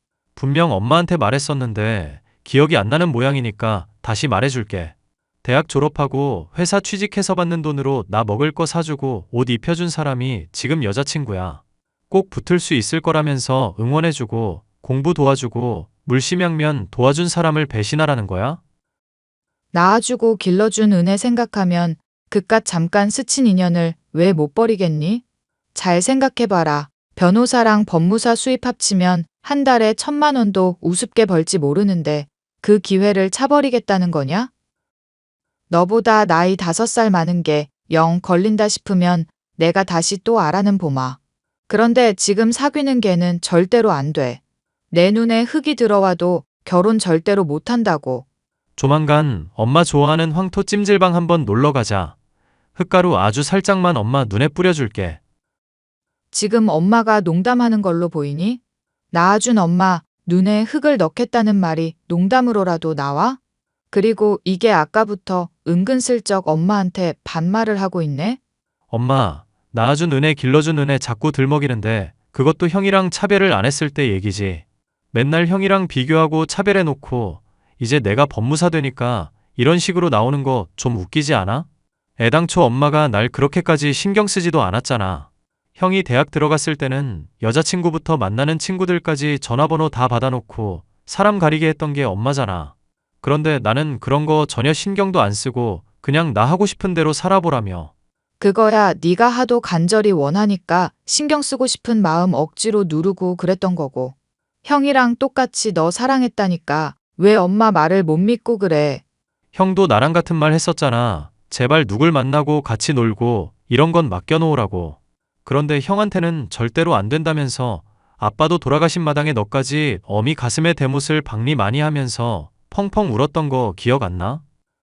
분명 엄마한테 말했었는데 기억이 안 나는 모양이니까 다시 말해줄게. 대학 졸업하고 회사 취직해서 받는 돈으로 나 먹을 거 사주고 옷 입혀준 사람이 지금 여자친구야. 꼭 붙을 수 있을 거라면서 응원해주고 공부 도와주고 물심양면 도와준 사람을 배신하라는 거야? 낳아주고 길러준 은혜 생각하면 그깟 잠깐 스친 인연을 왜 못 버리겠니? 잘 생각해봐라. 변호사랑 법무사 수입 합치면 한 달에 천만 원도 우습게 벌지 모르는데 그 기회를 차버리겠다는 거냐? 너보다 나이 다섯 살 많은 게 영 걸린다 싶으면 내가 다시 또 알아는 보마. 그런데 지금 사귀는 걔는 절대로 안 돼. 내 눈에 흙이 들어와도 결혼 절대로 못 한다고. 조만간 엄마 좋아하는 황토 찜질방 한번 놀러 가자. 흙가루 아주 살짝만 엄마 눈에 뿌려줄게. 지금 엄마가 농담하는 걸로 보이니? 낳아준 엄마 눈에 흙을 넣겠다는 말이 농담으로라도 나와? 그리고 이게 아까부터 은근슬쩍 엄마한테 반말을 하고 있네? 엄마, 낳아준 은혜 길러준 은혜 자꾸 들먹이는데 그것도 형이랑 차별을 안 했을 때 얘기지. 맨날 형이랑 비교하고 차별해놓고 이제 내가 법무사 되니까 이런 식으로 나오는 거 좀 웃기지 않아? 애당초 엄마가 날 그렇게까지 신경 쓰지도 않았잖아. 형이 대학 들어갔을 때는 여자친구부터 만나는 친구들까지 전화번호 다 받아놓고 사람 가리게 했던 게 엄마잖아. 그런데 나는 그런 거 전혀 신경도 안 쓰고 그냥 나 하고 싶은 대로 살아보라며. 그거야 네가 하도 간절히 원하니까 신경 쓰고 싶은 마음 억지로 누르고 그랬던 거고. 형이랑 똑같이 너 사랑했다니까 왜 엄마 말을 못 믿고 그래. 형도 나랑 같은 말 했었잖아. 제발 누굴 만나고 같이 놀고 이런 건 맡겨놓으라고. 그런데 형한테는 절대로 안 된다면서 아빠도 돌아가신 마당에 너까지 어미 가슴에 대못을 박리 많이 하면서 펑펑 울었던 거 기억 안 나?